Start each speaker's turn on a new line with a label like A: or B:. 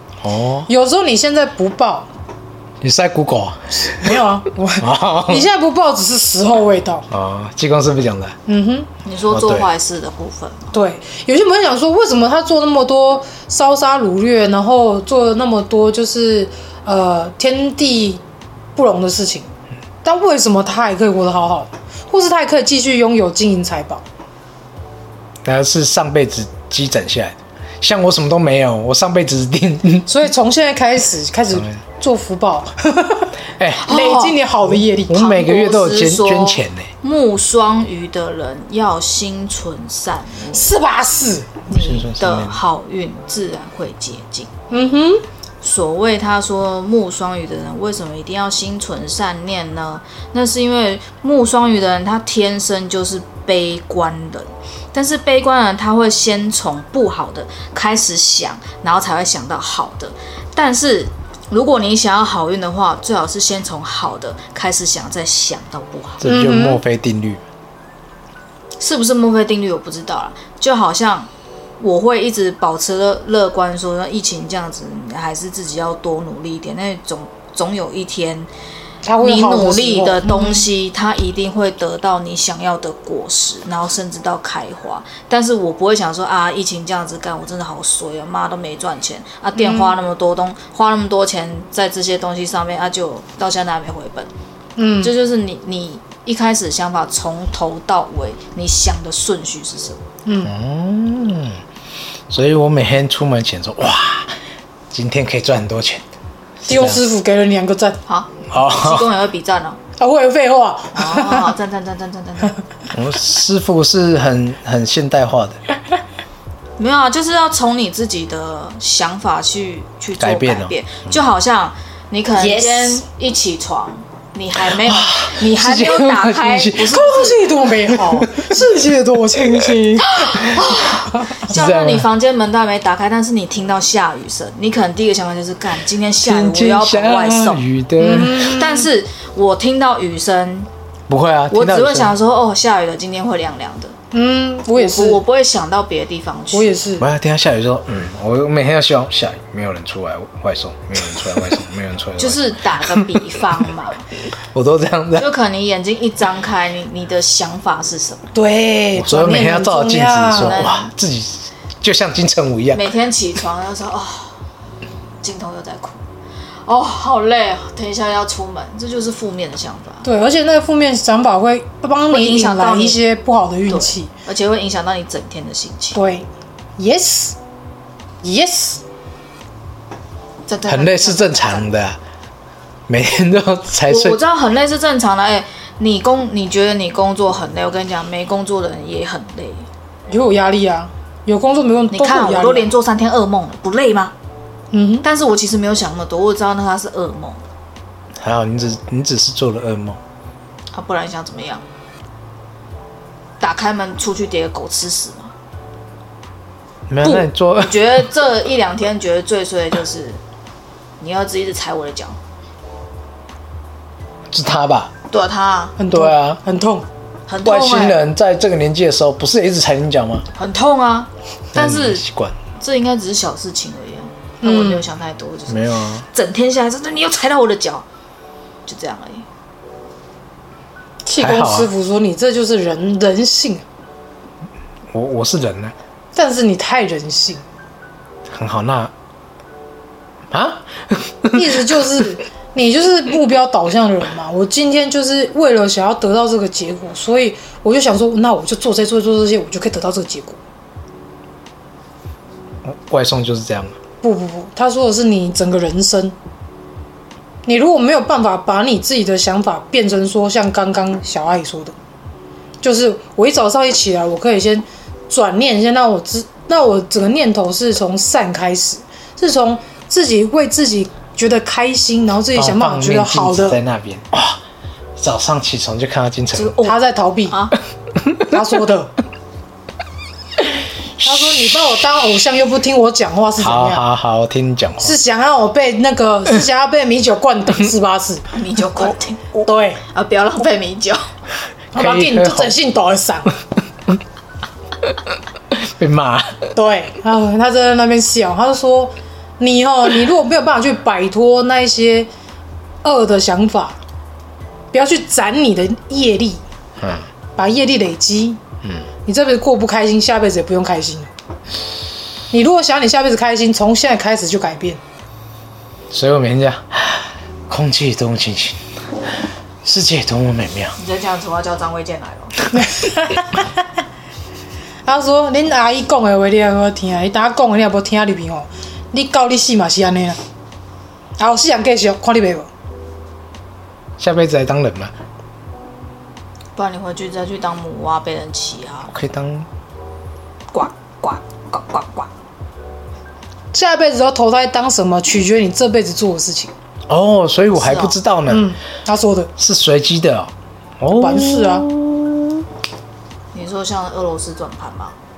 A: 哦，
B: 有时候你现在不报，
A: 你是在 Google 啊？
B: 没有啊，我
A: 哦
B: 你现在不报只是时候未到。
A: 哦，济公师傅讲的。
B: 嗯哼，
C: 你说做坏事的部分吗？
B: 对，有些朋友讲说，为什么他做那么多烧杀掳掠，然后做了那么多就是呃天地不容的事情，但为什么他还可以活得好好的，或是他还可以继续拥有金银财宝？
A: 那是上辈子积攒下来的。像我什么都没有，我上辈子定
B: 所以从现在开始开始
A: 嗯
B: 做福
C: 哦
B: 报，
A: 哎、
B: 累积你好的业力。
A: 我们每个月都有捐
C: 唐国师说
A: 捐钱呢、
C: 木双鱼的人要心存善念，
B: 四八四，
C: 你的好运自然会接近。
B: 嗯哼，
C: 所谓他说木双鱼的人为什么一定要心存善念呢？那是因为木双鱼的人他天生就是悲观人，但是悲观人他会先从不好的开始想，然后才会想到好的。但是如果你想要好运的话，最好是先从好的开始想，再想到不好。
A: 这不就墨菲定
C: 嗯
A: 律？
C: 是不是墨菲定律我不知道啦，就好像我会一直保持乐乐观说，那疫情这样子，你还是自己要多努力一点，那总总有一天
B: 他会
C: 你
B: 哦有好
C: 努
B: 时
C: 力
B: 候嗯
C: 的东西，它一定会得到你想要的果实，然后甚至到开花。但是我不会想说啊，疫情这样子干，我真的好衰啊，妈都没赚钱啊，
B: 嗯
C: 店花那么多东，花那么多钱在这些东西上面啊，就到现在还没回本。
B: 嗯，
C: 这就是你你一开始想法从头到尾，你想的顺序是什么？
A: 所以我每天出门前说，哇，今天可以赚很多钱。
B: 地公师傅给了你两个赞
C: 好，
A: 哦
C: 提，供也会 比赞哦。
B: 啊，我有废话，
C: 哦，赞赞赞赞赞赞赞！
A: 我们师傅是很很现代化 的，
C: 没有啊，就是要从你自己的想法去去做
A: 改
C: 改
A: 变
C: 变，
A: 哦
C: 就好像你可能
B: Yes
C: 今天一起床，你还没有， 你还没有打开，
A: 世界
C: 不是
B: 空气多美好，世界多清新。
C: 就是
A: 这样
C: 算
A: 吗
C: 你房间门都还没打开，但是你听到下雨声，你可能第一个想法就是干，今天下雨
A: 今
C: 我又
A: 天
C: 要跑外
A: 下
C: 送。嗯
A: 雨的，
C: 但是我听到雨声，
A: 不会啊，
C: 我
A: 听到
C: 只
A: 有
C: 会
A: 声音
C: 想说，哦，下雨了，今天会凉凉的。
B: 嗯，我也是，
C: 我不会想到别的地方去。
B: 我也是
A: 我。要听到下雨说，嗯，我每天要希望下雨，没有人出来外送，没有人出来外送，没有人出来外
C: 就
A: 送，
C: 是打个比方嘛，
A: 我都这样子。
C: 就可能你眼睛一张开，你你的想法是什么？
B: 对，
A: 所以我每天要照着镜子说
C: 转念很重，要啊
A: 哇，自己就像金城武一样，
C: 每天起床要说哦，镜头又在哭，哦，好累哦，等一下要出门，这就是负面的想法，
B: 对，而且那个负面想法会帮
C: 会
B: 你
C: 影响
B: 引
C: 到
B: 来
C: 你
B: 一些不好的运
C: 对
B: 气。，
C: 而且会影响到你整天的心情。
B: 对，yes，yes，
C: 对对
A: 很累是正常的，啊每天都才
C: 我
A: 睡
C: 我知道很累是正常的，哎、你工你觉得你工作很累，我跟你讲，没工作的人也很累。
B: 也有压力啊，有工作没工作
C: 你
B: 都会
C: 看
B: 有
C: 我
B: 压
C: 都
B: 力
C: 连
B: 啊。
C: 做三天噩梦了，不累吗？
B: 嗯哼，
C: 但是我其实没有想那么多，我知道那他是噩梦
A: 还好你只你只是做了噩梦，
C: 啊，不然想怎么样？打开门出去给狗吃屎吗？
A: 没有，
C: 不
A: 那你做
C: 我觉得这一两天觉得最衰的就是你要一直踩我的脚，
A: 是他吧？
C: 对啊，他啊
B: 很痛
A: 对啊
B: 很痛。
C: 很痛、
A: 外
C: 欸，
A: 星人在这个年纪的时候，不是也一直踩你脚吗？
C: 很痛啊。但
A: 你
C: 是
A: 习惯
C: 这应该只是小事情而已、啊，那我也没有想太多，就是
A: 没有啊？
C: 整天下来，真的你又踩到我的脚，就这样而 已。
B: 气
A: 还
B: 功
A: 好啊
B: 师傅说你这就是人人性，
A: 我我是人呢、
B: 但是你太人性，
A: 很好。那啊，
B: 意思就是你就是目标导向的人嘛。我今天就是为了想要得到这个结果，所以我就想说，那我就做这做这做这些，我就可以得到这个结果。
A: 外送就是这样。
B: 不不不，他说的是你整个人生。你如果没有办法把你自己的想法变成说，像刚刚小阿姨说的，就是我一早上一起来，我可以先转念，先让我知，让我整个念头是从善开始，是从自己为自己觉得开心，然后自己想办法哎觉得好
A: 放面镜子在
B: 的。
A: 那边哇，早上起床就看到金城武，
B: 他在逃避，
C: 啊
B: 哦他说 的。他说：“你把我当偶像，又不听我讲话，是怎
A: 好
B: 么样？
A: 好好，我听你讲话。
B: 是想让我被那 个，是想要被米酒灌倒，是吧？是。”
C: 米酒快停
B: 对，
C: 啊！不要浪费米酒，
B: 好吧，
A: 可以
B: 给你
A: 可以
B: 就整性抖了嗓。
A: 被 骂，
B: 对，然后他就在那边笑，他就说：“你 哦，你如果没有办法去摆脱那一些恶的想法，不要去攒你的业力，
A: 嗯，
B: 把业力累积，嗯，你这辈子过不开心，下辈子也不用开心了。你如果想你下辈子开心，从现在开始就改变。
A: 所以我每天讲，空气多么清新，世界多么美妙。
C: 你再这样子，我要叫张卫健来了。
B: 他说：恁阿姨讲的话你也无听，伊当讲的你也无听入去哦。你到你死嘛是安尼啦，啊，有世人继续看你袂无。”
A: 下辈子来当人吗？
C: 不然你回去再去当母蛙，被人欺啊！
A: 我可以当
C: 呱呱呱呱呱！
B: 下辈子要投胎当什么，取决于你这辈子做的事情。
A: 哦，所以我还
C: 是哦
A: 不知道呢，
B: 嗯，他说的，
A: 是随机的哦。哦
B: 完，事啊，
C: 你说像俄罗斯转盘吗？